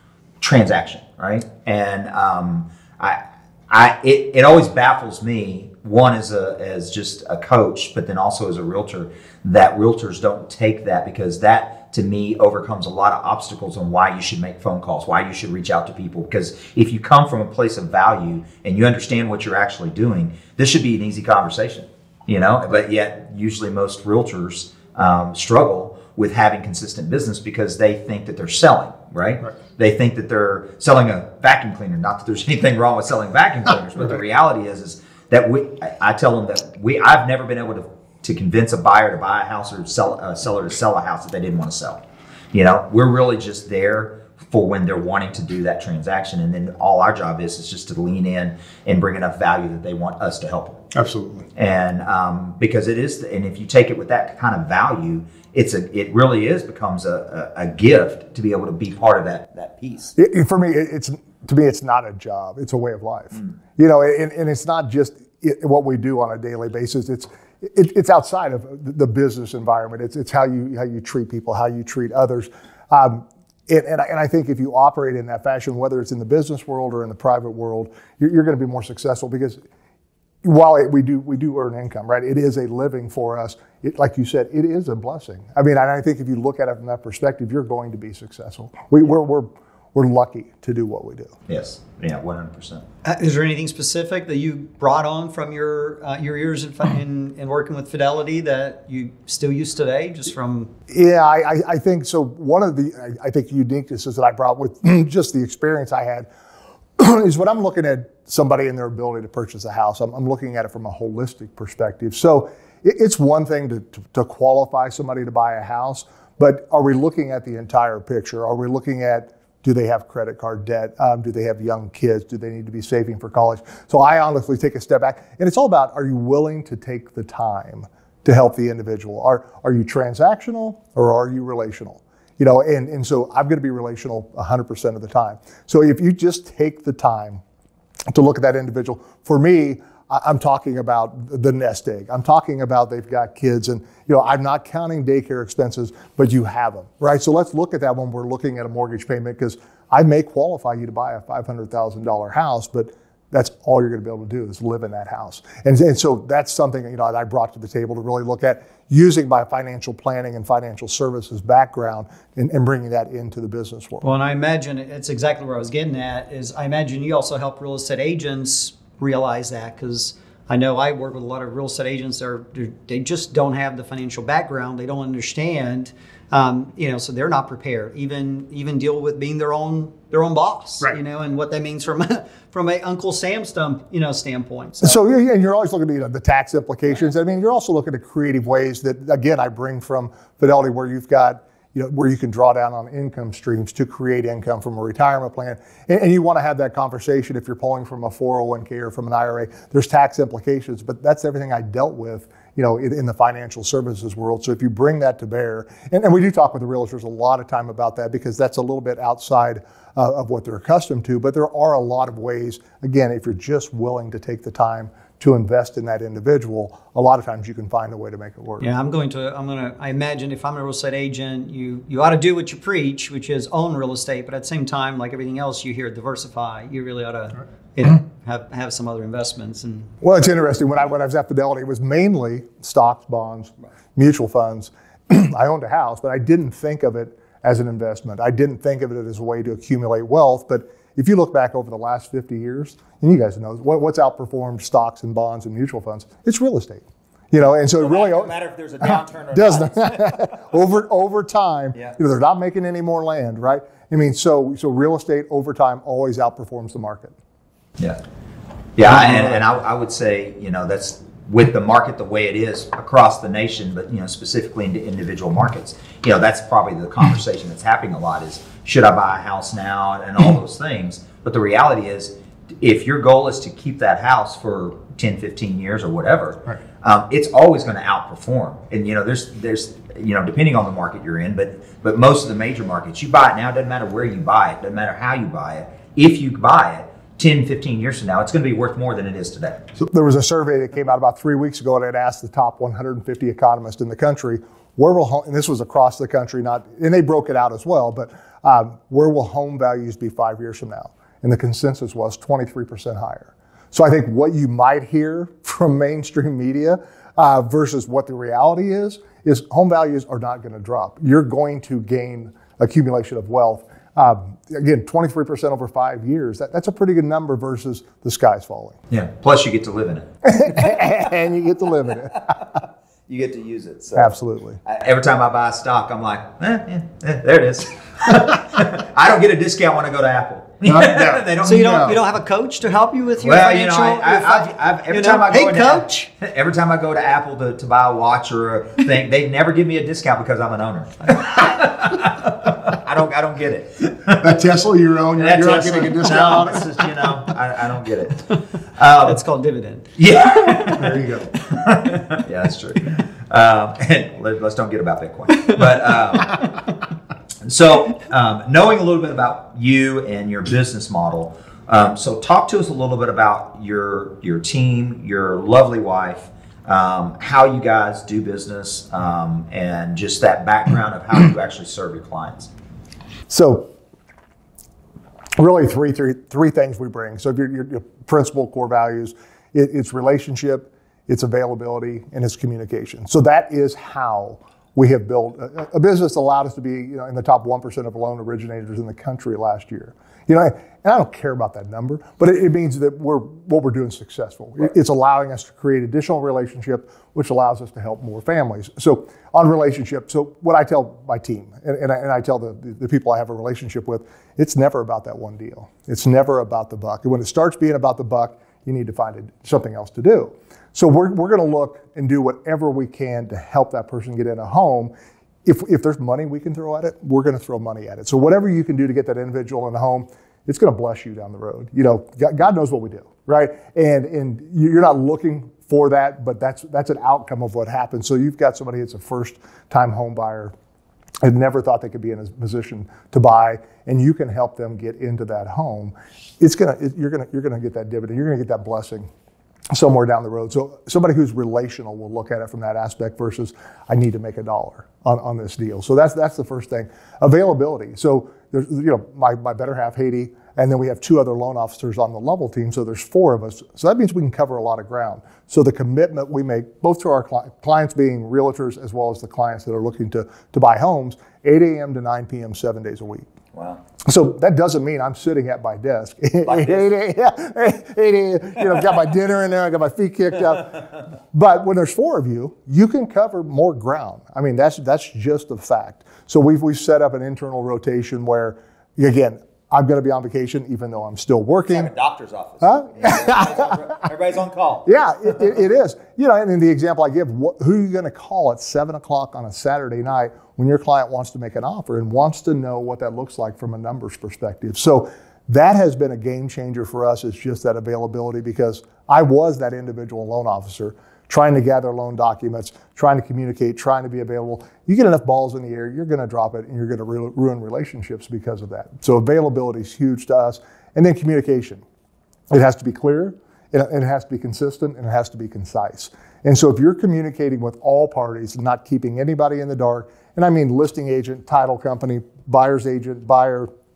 transaction, right? And um, I, I, it, it always baffles me. One as a as just a coach, but then also as a realtor, that realtors don't take that because that to me overcomes a lot of obstacles on why you should make phone calls, why you should reach out to people. Because if you come from a place of value and you understand what you're actually doing, this should be an easy conversation, you know. But yet, usually most realtors um, struggle with having consistent business because they think that they're selling, right? Right. They think that they're selling a vacuum cleaner. Not that there's anything wrong with selling vacuum cleaners, but the reality is, is that we. I I tell them that we. I've never been able to to convince a buyer to buy a house or sell a seller to sell a house that they didn't want to sell. You know, we're really just there for when they're wanting to do that transaction, and then all our job is is just to lean in and bring enough value that they want us to help them Absolutely. and um, because it is and if you take it with that kind of value it's a it really is becomes a, a, a gift to be able to be part of that that piece It- for me, it- it's to me, it's not a job; it's a way of life. You know, and, and it's not just it, what we do on a daily basis. It's it, it's outside of the- business environment. It's it's how you how you treat people, how you treat others. Um, and, and, I, and I think if you operate in that fashion, whether it's in the business world or in the private world, you're, you're going to be more successful because while it, we do we do earn income, right? It is a living for us. It, like you said, it is a blessing. I mean, I think if you look at it from that perspective, you're going to be successful. We, we're we're we're lucky to do what we do. yes yeah 100% Uh, Is there anything specific that you brought on from your uh, your years in, in in working with Fidelity that you still use today, just from Yeah, I, I, I think so. One of the I, I think uniquenesses that I brought with just the experience I had is when I'm looking at somebody and their ability to purchase a house, I'm, I'm looking at it from a holistic perspective. So it, it's one thing to, to, to qualify somebody to buy a house, but are we looking at the entire picture? Are we looking at do they have credit card debt? Um, do they have young kids? Do they need to be saving for college? So I honestly take a step back, and it's all about are you willing to take the time to help the individual? Are are you transactional or are you relational? You know, and, and so I'm going to be relational 100% of the time. So if you just take the time to look at that individual, for me, I'm talking about the nest egg. I'm talking about they've got kids, and you know, I'm not counting daycare expenses, but you have them, right? So let's look at that when we're looking at a mortgage payment because I may qualify you to buy a $500,000 house, but that's all you're going to be able to do is live in that house. And, and so that's something you know that I brought to the table to really look at using my financial planning and financial services background and, and bringing that into the business world. Well, and I imagine it's exactly where I was getting at. Is I imagine you also help real estate agents realize that because I know I work with a lot of real estate agents that are they just don't have the financial background. They don't understand, um, you know, so they're not prepared. Even even deal with being their own their own boss, Right. you know, and what that means from from a Uncle Sam stump, you know, standpoint. So, So yeah, and you're always looking at you know, the tax implications. I mean, you're also looking at creative ways that again I bring from Fidelity, where you've got you know where you can draw down on income streams to create income from a retirement plan, and, and you want to have that conversation if you're pulling from a 401k or from an IRA. There's tax implications, but that's everything I dealt with. You know, in, in the financial services world. So if you bring that to bear, and, and we do talk with the realtors a lot of time about that because that's a little bit outside uh, of what they're accustomed to. But there are a lot of ways, again, if you're just willing to take the time to invest in that individual, a lot of times you can find a way to make it work. Yeah, I'm going to. I'm going to. I imagine if I'm a real estate agent, you you ought to do what you preach, which is own real estate. But at the same time, like everything else, you hear diversify. You really ought to, you know, have have some other investments. And Well, it's interesting. When I when I was at Fidelity, it was mainly stocks, bonds, mutual funds. I owned a house, but I didn't think of it as an investment. I didn't think of it as a way to accumulate wealth. But if you look back over the last 50 years, and you guys know what, what's outperformed stocks and bonds and mutual funds, it's real estate. You know, and so it really no matter if there's a downturn or doesn't not. over over time. Yeah. You know, they're not making any more land, right? I mean, so so real estate over time always outperforms the market. Yeah, yeah, and, and I, I would say you know that's with the market the way it is across the nation, but you know specifically into individual markets, you know that's probably the conversation that's happening a lot is should I buy a house now and all those things. But the reality is, if your goal is to keep that house for 10, 15 years or whatever, Right. um, it's always going to outperform. And you know, there's there's you know, depending on the market you're in, but but most of the major markets, you buy it now. It doesn't matter where you buy it. Doesn't matter how you buy it. If you buy it 10, 15 years from now, it's going to be worth more than it is today. So there was a survey that came out about three weeks ago, and it asked the top 150 economists in the country, where will home, and this was across the country, not, and they broke it out as well, but um, where will home values be five years from now? And the consensus was 23% higher. So I think what you might hear from mainstream media uh, versus what the reality is, is home values are not going to drop. You're going to gain accumulation of wealth. Um, again, 23% over five years, that, that's a pretty good number versus the sky's falling. Yeah. Plus, you get to live in it. and you get to live in it. You get to use it. So Absolutely. I- every time I buy a stock, I'm like, eh, yeah, eh, there it is. I don't get a discount when I go to Apple. No, no. don't. So you don't No. you don't have a coach to help you with your well, you know. I, your I, I've, I've, every you time know, I go hey into coach. every time I go to Apple to, to buy a watch or a thing, they never give me a discount because I'm an owner. I don't. I don't get it. That Tesla you own, you're, you're not getting a No, discount on it's it. just, you know, I, I don't get it. Um, That's called dividend. yeah. There you go. yeah, that's true. Um, and let, us don't get about Bitcoin. But um, so, um, knowing a little bit about you and your business model, um, so talk to us a little bit about your your team, your lovely wife, um, how you guys do business, um, and just that background of how you actually serve your clients. So, really, three, three, three things we bring. So, your, your, your principal core values, it, it's relationship, it's availability, and it's communication. So that is how we have built a, a business allowed us to be, you know, in the top one percent of loan originators in the country last year. You know, and I don't care about that number, but it, it means that we're what we're doing is successful. It- It's allowing us to create additional relationship, which allows us to help more families. So on relationship, so what I tell my team, and, and, I, and I tell the, the people I have a relationship with, it's never about that one deal. It's never about the buck. And when it starts being about the buck, you need to find something else to do. So we're, we're going to look and do whatever we can to help that person get in a home. If, if there's money we can throw at it, we're going to throw money at it. So whatever you can do to get that individual in a home, it's going to bless you down the road. You know, God knows what we do, right? And and you- you're not looking for that, but that's that's an outcome of what happens. So you've got somebody that's a first time home buyer had never thought they could be in a position to buy, and you can help them get into that home. It's gonna, you're gonna, you're gonna get that dividend. You're gonna get that blessing somewhere down the road. So somebody who's relational will look at it from that aspect versus I need to make a dollar on, on this deal. So that's that's the first thing. Availability. So there's you know my, my better half Haiti, and then we have two other loan officers on the Lovell team. So there's four of us. So that means we can cover a lot of ground. So the commitment we make both to our cli- clients being realtors as well as the clients that are looking to to buy homes, 8 a.m. to 9 p.m. seven days a week. Wow. So that doesn't mean I'm sitting at my desk. Like Eight a- yeah, eight you know, got my dinner in there, I got my feet kicked up. But when there's four of you, you can cover more ground. I mean, that's that's just a fact. So we've we've set up an internal rotation where, again, I'm going to be on vacation even though I'm still working. doctor's office. Huh? Everybody's on call. Yeah, it, it, it is. You know, and in the example I give, wh- who are you going to call at seven o'clock on a Saturday night when your client wants to make an offer and wants to know what that looks like from a numbers perspective? So that has been a game changer for us. It's just that availability because I was that individual loan officer trying to gather loan documents, trying to communicate, trying to be available. You get enough balls in the air, you're going to drop it, and you're going to ru- ruin relationships because of that. So availability is huge to us, and then communication. It has to be clear, it, it has to be consistent, and it has to be concise. And so if you're communicating with all parties not keeping anybody in the dark, and I mean listing agent, title company, buyer's agent, buyer,